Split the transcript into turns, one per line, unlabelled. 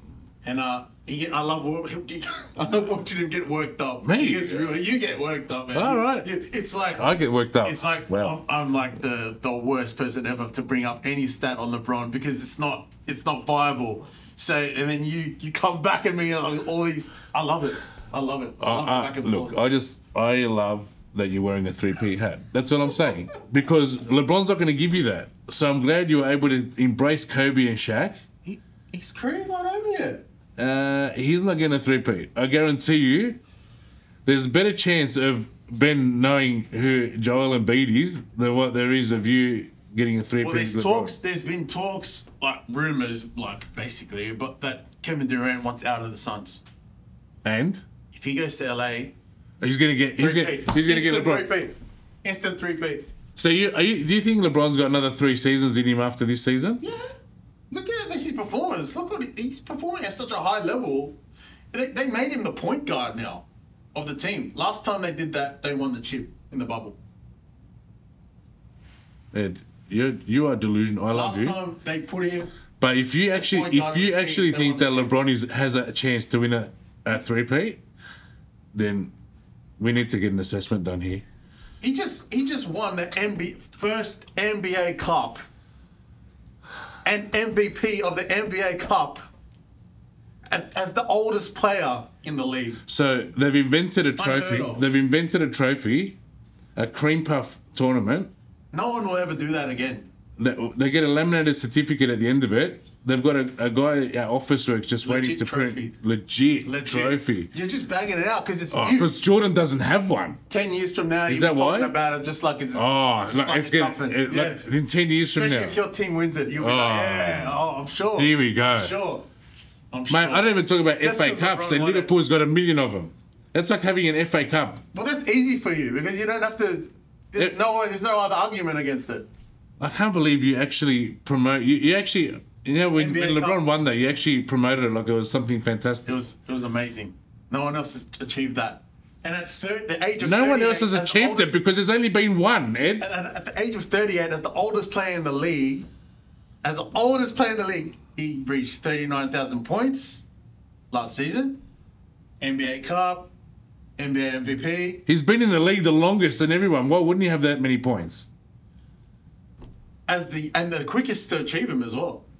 and uh, he, I love, wa- I love watching him get worked up.
Me?
he gets real, you get worked up, man.
All right.
You- it's like
I get worked up.
It's like
wow,
I'm, I'm like the, the worst person ever to bring up any stat on LeBron because it's not it's not viable. So and then you you come back at me on all these. I love it. I love it. I love the
I-
back and
Uh, look,
forth.
I just I love that you're wearing a three P hat. That's all I'm saying because LeBron's not going to give you that. So I'm glad you were able to embrace Kobe and Shaq.
He, his career's not over yet.
Uh, he's not getting a three P. I guarantee you, there's a better chance of Ben knowing who Joel Embiid is than what there is of you getting a three P.
Well, there's talks. There's been talks, like rumors, like basically, but that Kevin Durant wants out of the Suns.
and.
If he goes to LA,
He's gonna get. He's gonna.
Three-peat.
He's gonna get
Instant
LeBron.
three-peat. Instant three beef.
So you, are you do you think LeBron's got another three seasons in him after this season?
Yeah. Look at look at his performance. Look what he- he's performing at such a high level. They, they made him the point guard now of the team. Last time they did that, they won the chip in the bubble.
Ed, you you are delusional. I love
Last
you.
time they put him.
But if you
point
actually if
guard
you
of the
actually
team,
think
they
that
won the
LeBron is, has a chance to win a, a three-peat, then we need to get an assessment done here.
He just he just won the NBA first NBA Cup and MVP of the NBA Cup a- as the oldest player in the league.
So they've invented a trophy.
of.
They've invented a trophy, a cream puff tournament.
No one will ever do that again.
They, they get a laminated certificate at the end of it. They've got a, a guy at office works just waiting
Legit
to
trophy.
print legit,
Legit.
trophy.
You're just banging it out because it's you.
Because Jordan doesn't have one.
Ten years from now,
that
you're talking
why?
about it just like it's.
Oh, it's
just
like, it's gonna,
something.
it,
yeah.
like, in 10 years from
Especially
now.
if your team wins it, you'll be
Oh.
like, yeah, oh, I'm sure.
Here we go.
I'm sure. I'm
Mate,
sure.
I don't even talk about
Just
FA
'cause
Cups,
LeBron
and
won it.
Liverpool's got a million of them. That's like having an FA Cup.
Well, that's easy for you because you don't have to. There's
It-
no one. There's no other argument against it.
I can't believe you actually promote. You, you actually, you know, when, when
NBA
LeBron
Cup.
won that, you actually promoted it like it was something
It
fantastic.
was. It was amazing. No one else has achieved that. And at thir- the age of
No one
38,
else has
as the
achieved
oldest-
it because there's only been one, Ed.
and at the age of 38, as the oldest player in the league, as the oldest player in the league, he reached 39,000 points last season. NBA Cup, NBA MVP.
He's been in the league the longest than everyone. Why wouldn't he have that many points?
As the and the quickest to achieve him as well.